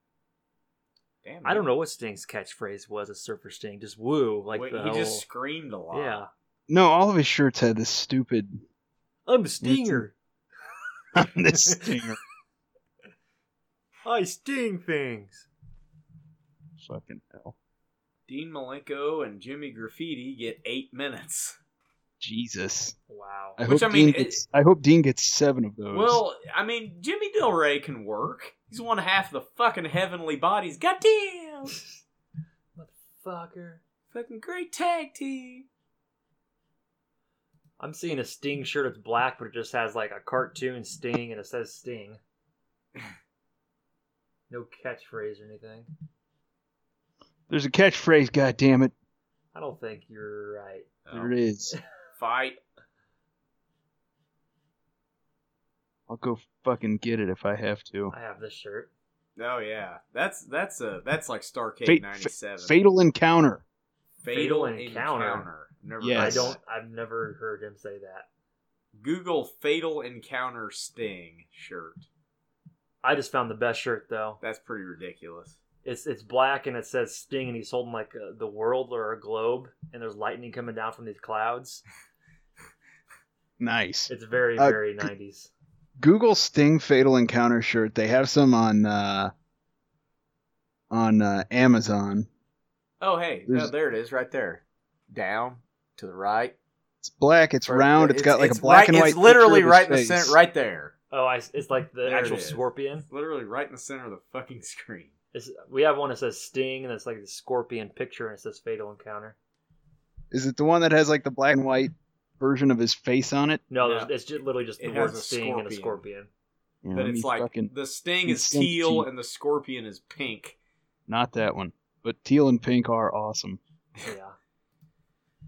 Damn, I don't man. know what Sting's catchphrase was. A surfer Sting, just woo, like Wait, the he whole, just screamed a lot. yeah. No, all of his shirts had this stupid I'm a stinger. this stinger. I sting things. Fucking hell. Dean Malenko and Jimmy Graffiti get eight minutes. Jesus. Wow. I Which, hope I mean, Dean gets I hope Dean gets seven of those. Well, I mean, Jimmy Del Rey can work. He's one half the fucking heavenly bodies. Goddamn! Motherfucker. fucking great tag team. I'm seeing a Sting shirt that's black, but it just has like a cartoon Sting and it says Sting. No catchphrase or anything. there's a catchphrase, god damn it. I don't think you're right. Oh. There it is. Fight. I'll go fucking get it if I have to. I have this shirt. Oh yeah, that's that's a that's like Fa- Starcade fa- '97. Fatal Encounter. Fatal Encounter. Never. Yes. I don't. I've never heard him say that. Google Fatal Encounter Sting shirt. I just found the best shirt though. That's pretty ridiculous. It's it's black and it says Sting and he's holding like uh the world or a globe and there's lightning coming down from these clouds. Nice. It's very Uh, very 90s. Google Sting Fatal Encounter shirt. They have some on uh on uh, Amazon. Oh hey, There's- no, there it is, right there. Down to the right. It's black, it's round, it's got like a black right- and white. It's literally picture of his right in the face. center, right there. Oh, I, it's like the There it actual is. scorpion. It's literally right in the center of the fucking screen. It's, we have one that says Sting, and it's like the scorpion picture, and it says Fatal Encounter. Is it the one that has like the black and white version of his face on it? No, No. there's it's just literally just the It word has a Sting and a scorpion. scorpion. Yeah, let But me it's like fucking- the sting me is send it to teal you. and the scorpion is pink. not that one. But teal and pink are awesome. Yeah.